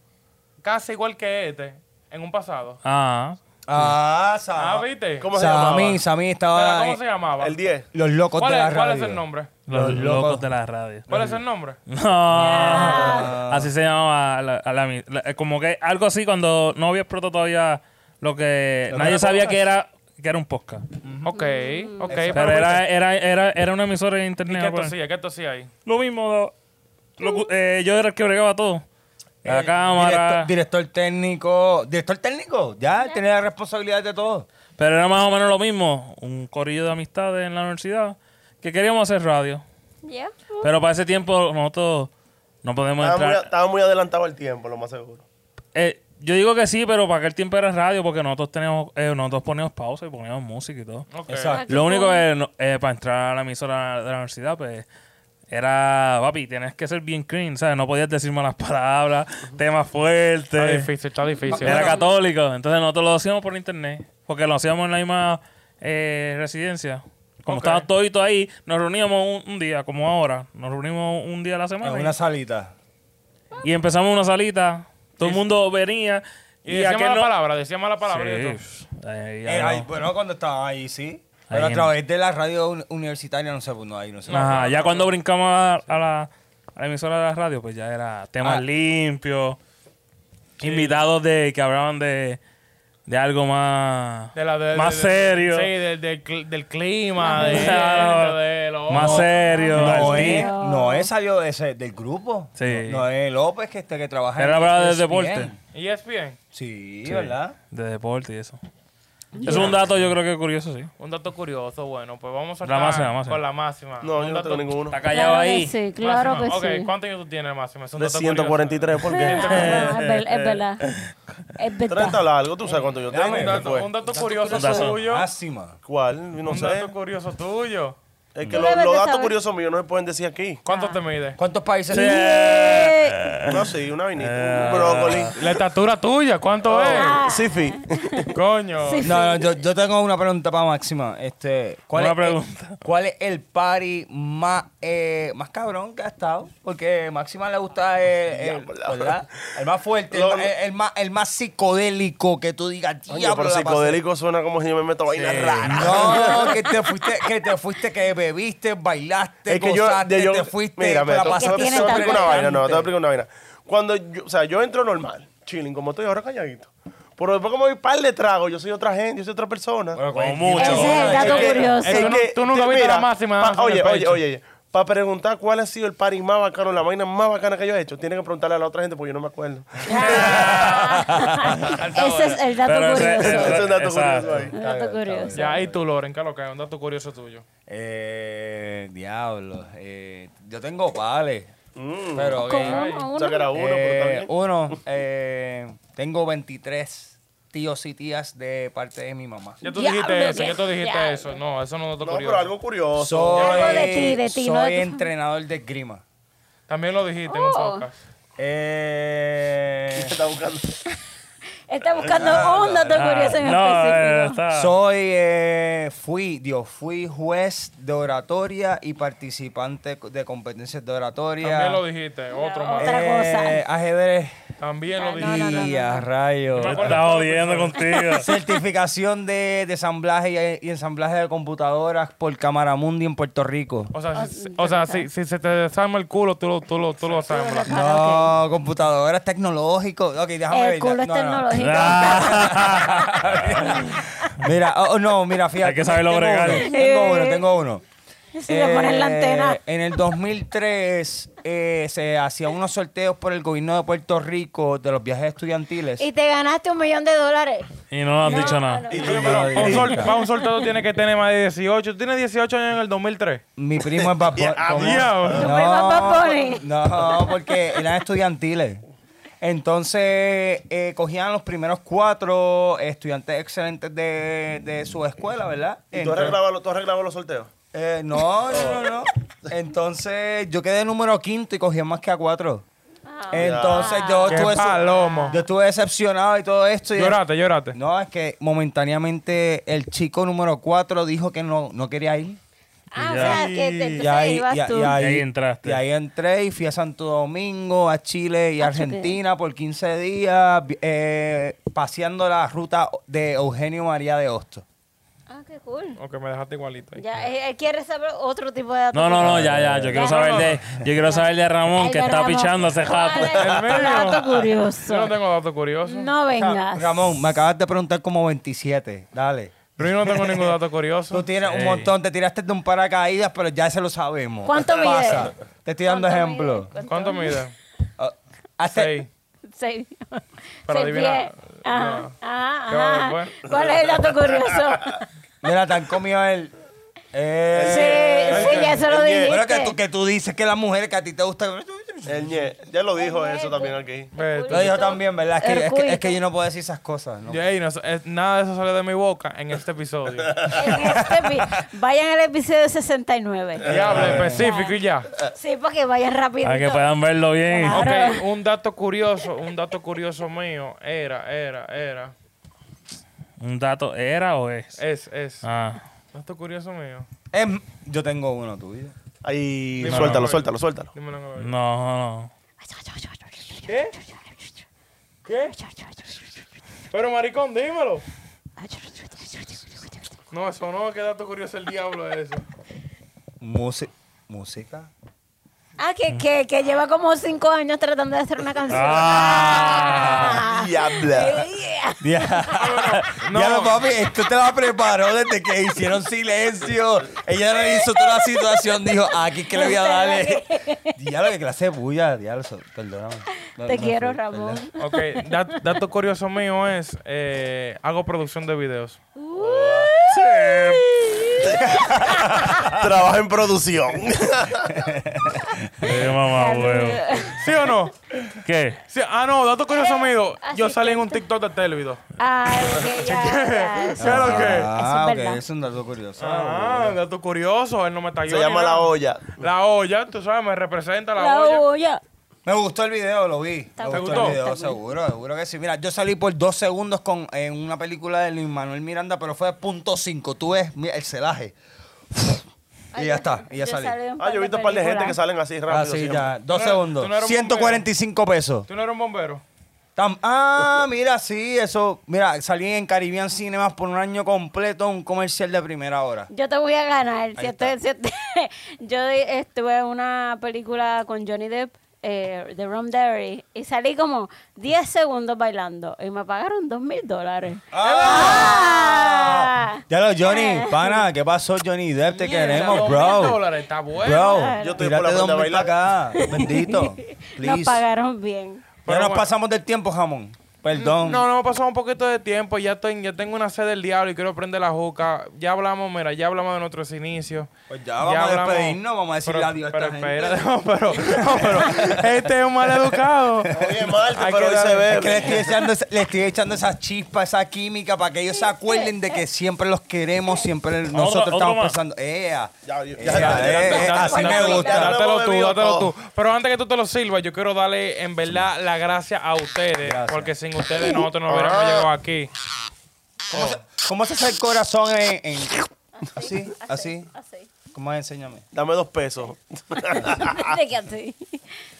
casi igual que este, en un pasado. Ah, ah, Ah, Sammy, ¿viste? ¿Cómo se Sammy, llamaba? Sammy Espera, estaba... ¿Cómo se llamaba? El 10. Los locos ¿Cuál, de la es, cuál es radio. el nombre? los, Los locos. locos. de la radio. ¿Cuál es el nombre? No. Así se llamaba la- a la mi- la- eh, como que algo así cuando no había explotado todavía lo que Lo que nadie era sabía podcast. que era que era un podcast. Ok, ok. Pero pues, era, era, era, era una emisora de ¿Y internet. qué pues. tosía? ¿Qué tosía ahí? Lo mismo. lo- lo- eh, yo era el que bregaba todo. La Eh, cámara. Director, director técnico. Director técnico, ya, tiene la responsabilidad de todo. Pero era más o menos lo mismo. Un corillo de amistades en la universidad que queríamos hacer radio. Ya. Pero para ese tiempo nosotros no podemos Estaba muy, entrar. estaba muy adelantado al tiempo, lo más seguro. Eh, yo digo que sí, pero para aquel tiempo era radio porque nosotros teníamos, eh, nosotros poníamos pausa y poníamos música y todo. Ok. Exacto. Lo único que no- eh, para entrar a la emisora de la universidad, pues era, papi, tenías que ser bien clean, ¿sabes? No podías decir malas palabras, temas Está fuertes. difícil, está difícil. Era católico, entonces nosotros lo hacíamos por internet, porque lo hacíamos en la misma eh, residencia. Como Ok. estaban toditos ahí, nos reuníamos un, un día, como ahora, nos reunimos un día a la En semana una salita. y, y empezamos una salita, todo el mundo venía Y, y, decía aquel mala no- palabra, decía mala palabra. y de todo. Sí, pff, ahí ya Eh, no. ay, bueno, cuando estaba ahí, sí. Pero a Ahí en- Ah, través de la radio uni- universitaria, no sé, pues, no, ahí no sé. Ajá, ya cuando brincamos a, a la, a la emisora de la radio, pues ya era temas Ah. limpios. invitados de, que hablaban de, de algo más, De la- de- más de- de- serio. Sí, del- del cl- del clima, de, Claro. de lo- más serio. Noé, arti- Noé eh, salió de ese, del grupo. Sí. Noé López, que, este, que trabaja Era hablaba de ESPN. deporte. ESPN. Sí, Sí, ¿verdad? De deporte y eso. Es un dato yo creo que curioso, sí. Un dato curioso, bueno, pues vamos a La estar máxima, la máxima. con la máxima. No, Un yo no dato- tengo ninguno. Está Claro callado que ahí. Sí, claro que máxima. Ok, sí. ¿cuántos años tú tienes, máxima? Es un De dato 143, ¿por qué? Ah, es Eh, ver- es verdad. Es 30 verdad. largo, tú sabes cuánto yo Dame un tengo. curioso. Un dato, después. un dato curioso curioso. tuyo. Máxima. ¿Cuál? No un sé. dato curioso tuyo. Es Tú que lo- los debes de datos saber. curiosos míos no se pueden decir aquí. ¿Cuánto te mide? ¿Cuántos países? Eh, No, sí, una vinita, Ah. un brócoli. La estatura tuya, ¿cuánto Ah. Sifi. es? Coño. Sí. No, no, yo, yo tengo una pregunta para Máxima. Este, ¿cuál Una es el- pregunta. ¿Cuál es el party más, eh, más cabrón que ha estado? Porque Máxima le gusta el, el- Diablo. ¿verdad? el más fuerte, el, Lo- ma- el- el más, el más psicodélico que tú digas, Oye, diablo, pero la pasé". psicodélico suena como si yo me meto vainas raras. No, que te fuiste, que te fuiste, que bebiste, bailaste, Es que yo, gozaste, de yo- te fuiste, mira, te mira, la te- te- pasaste te voy a súper explicar una vaina, no, te voy a elegante. explicar una vaina. Cuando yo, o sea, yo entro normal, chilling, como estoy ahora calladito. Pero después como hay un par de tragos, yo soy otra gente, yo soy otra persona. Con Ese es mucho. el dato Es que- curioso. es que- no- tú nunca te- viste la máxima pa- dándose en oye, el oye, pecho. oye, Para preguntar cuál ha sido el party más bacano, la vaina más bacana que yo he hecho, tienen que preguntarle a la otra gente porque yo no me acuerdo. Ah. Ese es el dato Pero ese- curioso. Ese es un dato Exacto. curioso ahí. El dato curioso. Ya, y tú, Loren, ¿qué es lo que es? Un dato curioso tuyo. Eh, diablo, eh, yo tengo pales, Mm. pero Con eh, uno, O uno. sea, que era uno, pero está Eh, bien. uno, eh, tengo 23 tíos y tías de parte de mi mamá. Ya tú Diablo, dijiste eso, qué ya tú dijiste diablo. eso. No, eso no es un dato No, curioso. pero algo curioso. Soy, Algo de ti, de ti, soy no de tu- entrenador de esgrima. También lo dijiste en un Oh. podcast. Eh, Está buscando. Está buscando un dato curioso en Ah, No, eh, específico. está. soy, eh, fui, Dios, fui juez de oratoria y participante de competencias de oratoria. También lo dijiste, otro más. Otra Eh, Ajedrez. También lo No, no, dijiste. no, no, y no. a rayos. Me está jodiendo contigo. Certificación de desamblaje y, y ensamblaje de computadoras por Cámara Mundi en Puerto Rico. O sea, si, o sea si, si se te desarma el culo, tú lo, tú lo, tú lo asamblas. Ah, No, computadoras tecnológicos. Ok, déjame ver. El culo es No, no. tecnológico. Mira, oh, oh, no, mira, fíjate. Hay que saberlo tengo bregar. uno, Tengo uno, tengo uno. Si le pones la Eh, antena. En el 2003 eh, se hacían unos sorteos por el gobierno de Puerto Rico de los viajes estudiantiles. Y te ganaste un millón de dólares. Y no han No, dicho nada. no, Y- Para un, sol- para un soltero tiene que tener más de 18. Tú tienes 18 años en el 2003. Mi primo es Bad Bunny. ¿Cómo? diablo. Tu primo es Bad Bunny. No, porque eran estudiantiles. Entonces eh, cogían los primeros cuatro estudiantes excelentes de, de su escuela, ¿verdad? ¿Y tú has Entonces- arreglado los- tú has arreglado los sorteos? Eh, no, no, no, no. Entonces yo quedé número quinto y cogí más que a cuatro. Ah. Entonces yo Qué estuve, palomo. yo estuve decepcionado y todo esto. y- Llorate, llorate. No, es que momentáneamente el chico número cuatro dijo que no, no quería ir. Ah, o ya. sea, que te- Y ahí, entonces y, ibas y tú. ahí, Y ahí entraste. Y ahí entré y fui a Santo Domingo, a Chile y Ah, Argentina por 15 días, vi- eh, paseando la ruta de Eugenio María de Hosto. Ah, qué cool. Ok, me dejaste igualito. ahí. Ya, él, él quiere saber otro tipo de datos. No, no, no, ya, ya. Yo quiero Ya. saber de, yo quiero saber de Ramón, que está pichando hace rato. El mío. Dato Yo no curioso. tengo dato curioso. No Ra- vengas. Ramón, me acabas de preguntar como 27. Dale. Pero yo no tengo ningún dato Tú curioso. tienes un montón, te tiraste de un paracaídas, pero ya se lo sabemos. ¿Cuánto ¿Qué pasa? mide? Te estoy dando ¿Cuánto ejemplo. mide? ¿Cuánto mide? Ah, hace- Seis. Seis. Pero Seis adivina- pies. Ajá, no. ajá, ¿Qué va ajá. después? Ah, ¿Cuál es el dato curioso? Mira, tan comido él. sí, Eh, sí, ya se lo el dijiste. ñe. bueno, que tú, que tú dices que las mujeres que a ti te gusta. El ñe. Ya lo dijo eso también aquí. Ve, tú- Lo dijo también, ¿verdad? Es que, es que- es que Ercuito. yo no puedo decir esas cosas. ¿no? Yo, ey, no, es- nada de eso sale de mi boca en este episodio. En este vi- vayan al episodio Eh, 69. Diablo, específico y ya. Sí, porque vayan rápido. Para que puedan verlo bien. Claro. Ok, un dato curioso, un dato curioso mío era, era, era. ¿Un dato era o es? Es, es. Ah. Dato curioso mío. Em, yo tengo uno tuyo. Ahí, Dímelo, suéltalo, Roberto. suéltalo, suéltalo. Dímelo en el oído. No, no. ¿Qué? ¿Qué? Pero maricón, dímelo. No, eso no, qué dato curioso el diablo es eso. Musi- música. Ah, que, que, que lleva como cinco años tratando de hacer una canción. Ah. Diabla. Yeah. Ya, No. ya lo, papi, esto te la preparó desde que hicieron silencio. Ella analizó toda la situación, dijo, "Ah, aquí es que le voy a darle. Diablo, que clase de bulla, diablo, so- perdóname. No, Te no quiero, fui, Ramón. perdón. Ok, dat- dato curioso mío es, eh, hago producción de videos. Uh, Eh, Trabaja en producción. Eh, Ah, mamá, huevo. ¿Sí o no? ¿Qué? Sí, ah, no, dato curioso mío, Eh, Así yo salí que en un te- TikTok de Televido. Ay, ok, ya, ya, eso- Claro que- Ah, Eso ok, es verdad. es un dato curioso. Ah, dato curioso, él no me está Se llama La Olla. La olla, tú sabes, me representa la, La olla. olla. Me gustó el video, lo vi. Está Me bueno. gustó ¿Te gustó? el video, Está bueno. seguro, seguro que sí. Mira, yo salí por dos segundos con, en una película de Luis Manuel Miranda, pero fue de punto cinco. Tú ves mi- el celaje. y ya está, y ya salí. Ah, yo he visto un par de gente que salen así rápido. Ah, sí, siempre. ya. Dos Tú no- segundos. tú no eres bombero. 145 pesos. ¿Tú no eres un bombero? Tam- ah, mira, sí, eso. Mira, salí en Caribbean Cinemas por un año completo, un comercial de primera hora. Yo te voy a ganar. Si está. este- si este- yo de- estuve en una película con Johnny Depp, eh, The Rum Diary, y salí como 10 segundos bailando y me pagaron 2 mil dólares. Ah. Ya lo, Johnny, pana, ¿qué pasó, Johnny Depp? Te Eh. Mierda, queremos, dos mil bro. dólares, está bueno. Bro, Claro. Yo estoy por la tírate cuenta dos de mil para bailar. acá. Bendito. Please. Nos pagaron bien. Ya Pero nos bueno. pasamos del tiempo, jamón. Perdón. No, no, pasó un poquito de tiempo. Ya, estoy, ya tengo una sed del diablo y quiero prender la juca. Ya hablamos, mira, ya hablamos de nuestros inicios. Pues ya vamos a despedirnos, vamos a decirle pero- adiós a pero esta gente. espérate, no, pero, no, pero este es un mal educado. Eh, Hoy es martes, Hay pero que hoy se darle- Es que le ve. estoy, echando, esa- le estoy echando esa chispa, esa química, para que ellos se acuerden de que siempre los queremos, siempre nosotros otro estamos más. pensando. ¡Ea! Ya, ya, ¡Ea! ya, ya, eh, ya, eh, ya, así ya, me ya, ya, gusta. ya, ya. Dátelo tú, Hemos dátelo bebido tú. Pero antes que tú te lo sirvas, yo quiero darle en verdad la gracia a ustedes, Gracias. Ah. porque sin ustedes nosotros no hubiéramos llegado aquí. ¿Cómo se, cómo se hace el corazón en, en- Así, así. Así. ¿Cómo es? Enséñame. Dame dos pesos. ¿De qué así?